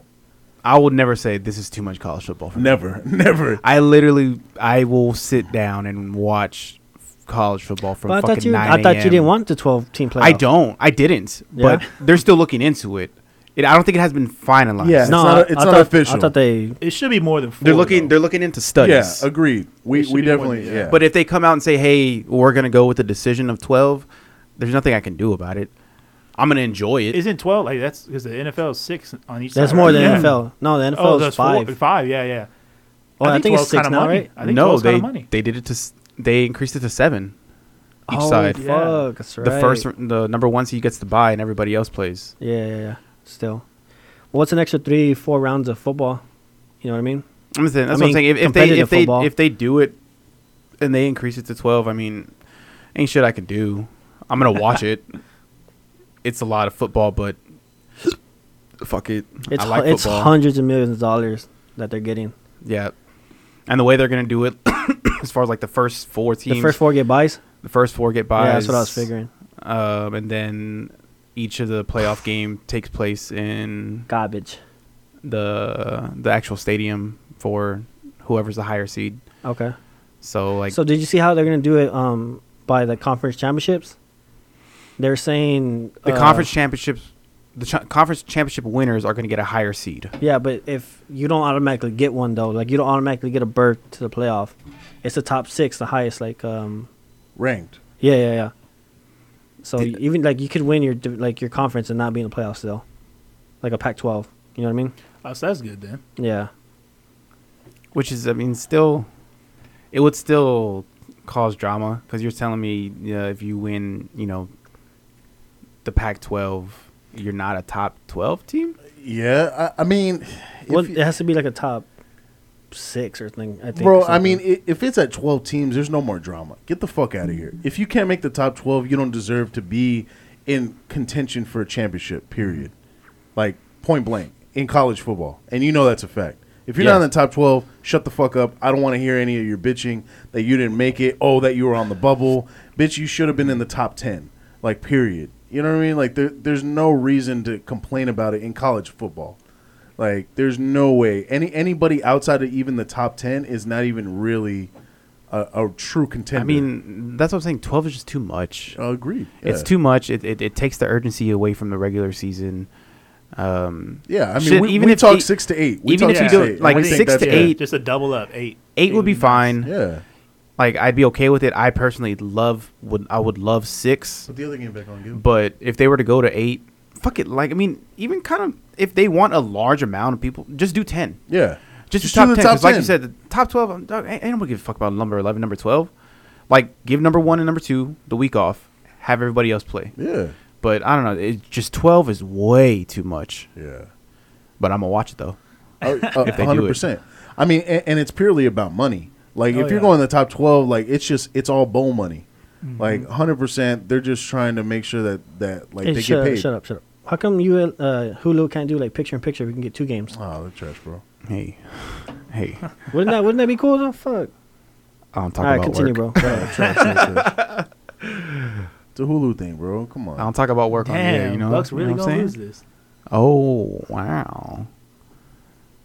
I would never say this is too much college football. For me. Never, never. I literally, I will sit down and watch f- college football from But I fucking thought you, 9 I thought you a.m.. didn't want the twelve team playoff. I don't. I didn't. But Yeah. they're still looking into it. it. I don't think it has been finalized. Yeah. It's No, not- I- it's I not thought- official. I thought they. it should be more than four. they're looking. though. They're looking into studies. Yeah, agreed. We should we be more than- definitely yeah. yeah. But if they come out and say, "Hey, we're gonna go with a decision of 12, there's nothing I can do about it. I'm gonna enjoy it. Isn't twelve like that's because the NFL is six on each. That's side, more right? than Yeah. NFL. No, the NFL Oh, is that's five. Four, five, yeah, yeah. Oh, I think it's 12 's kinda six now, money. right? I think no, 12 's kinda they money. they did it to. s- They increased it to seven. Each oh, side. fuck, Yeah. that's The right. first, the number one seed gets to buy, and everybody else plays. Yeah, yeah, yeah. Still, well, what's an extra three, four rounds of football? You know what I mean? I'm saying, that's I what I'm mean, saying. If, if they competitive if they football. if they do it and they increase it to twelve, I mean, ain't shit I can do. I'm gonna watch it. It's a lot of football, but fuck it. It's I like hu- it's football. hundreds of millions of dollars that they're getting. yeah, and the way they're gonna do it, as far as like the first four teams, The first four get buys. the first four get by. Yeah, that's what I was figuring. Um, and then each of the playoff game takes place in Garbage. the the actual stadium for whoever's the higher seed. Okay. So like so did you see how they're gonna do it? Um, by the conference championships. They're saying the uh, conference championships the cha- conference championship winners are going to get a higher seed Yeah, but if you don't automatically get one though, like you don't automatically get a berth to the playoff. It's the top six, the highest. Like, um, ranked. yeah, yeah, yeah. So Did- even like you could win your div- like your conference and not be in the playoffs still, like a Pac-12. You know what I mean? Oh, so that's good then. Yeah. which is i mean still it would still cause drama because you're telling me uh, if you win you know the pac 12 you're not a top 12 team Yeah, I, I mean, if Well, you- it has to be like a top six or thing. I think. bro. or I mean, something. i- if it's at twelve teams, there's no more drama. Get the fuck out of here. If you can't make the top twelve, you don't deserve to be in contention for a championship. Period. Like point blank in college football, and you know that's a fact. If you're not in Yeah. the top twelve, shut the fuck up. I don't want to hear any of your bitching that you didn't make it. Oh, that you were on the bubble, bitch. You should have been in the top ten. Like period. You know what I mean? Like there, there's no reason to complain about it in college football. Like, there's no way any anybody outside of even the top ten is not even really a, a true contender. i mean that's what i'm saying 12 is just too much uh, agreed. it's Yeah. too much it, it, it takes the urgency away from the regular season um Yeah, I mean, Shit, we, even we if talk you- six to eight. We even talk if you six do to it eight, like and we think six that's to fair. eight, just a double up eight. eight would be nice. fine Yeah, Like I'd be okay with it. I personally love would I would love six, Put the other game back on, dude. but if they were to go to eight, fuck it. Like I mean, even kind of if they want a large amount of people, just do ten. Yeah. Just, Just do top do the ten. top 'cause Like you 10. said, the top twelve. I'm, dog, ain't ain't nobody give a fuck about number eleven, number twelve. Like give number one and number two the week off. Have everybody else play. Yeah. But I don't know. It just twelve is way too much. Yeah. But I'm gonna watch it though. Oh, uh, they do it. 100%. I mean, and, and it's purely about money. Like, if Oh, you're yeah. going to the top 12, like, it's just, it's all bowl money. Like, 100%, they're just trying to make sure that, that like, Hey, they shut, get up, paid. shut up, shut up. How come you uh, Hulu can't do like picture in picture? We can get two games. Oh, they're trash, bro. Hey, hey. Wouldn't that wouldn't that be cool though? Fuck. I don't talk All right, about continue, work. bro. Trash, trash, trash. It's a Hulu thing, bro. Come on. I don't talk about work on here. Damn, You know, Bucks you really know what gonna I'm lose saying? this. Oh wow.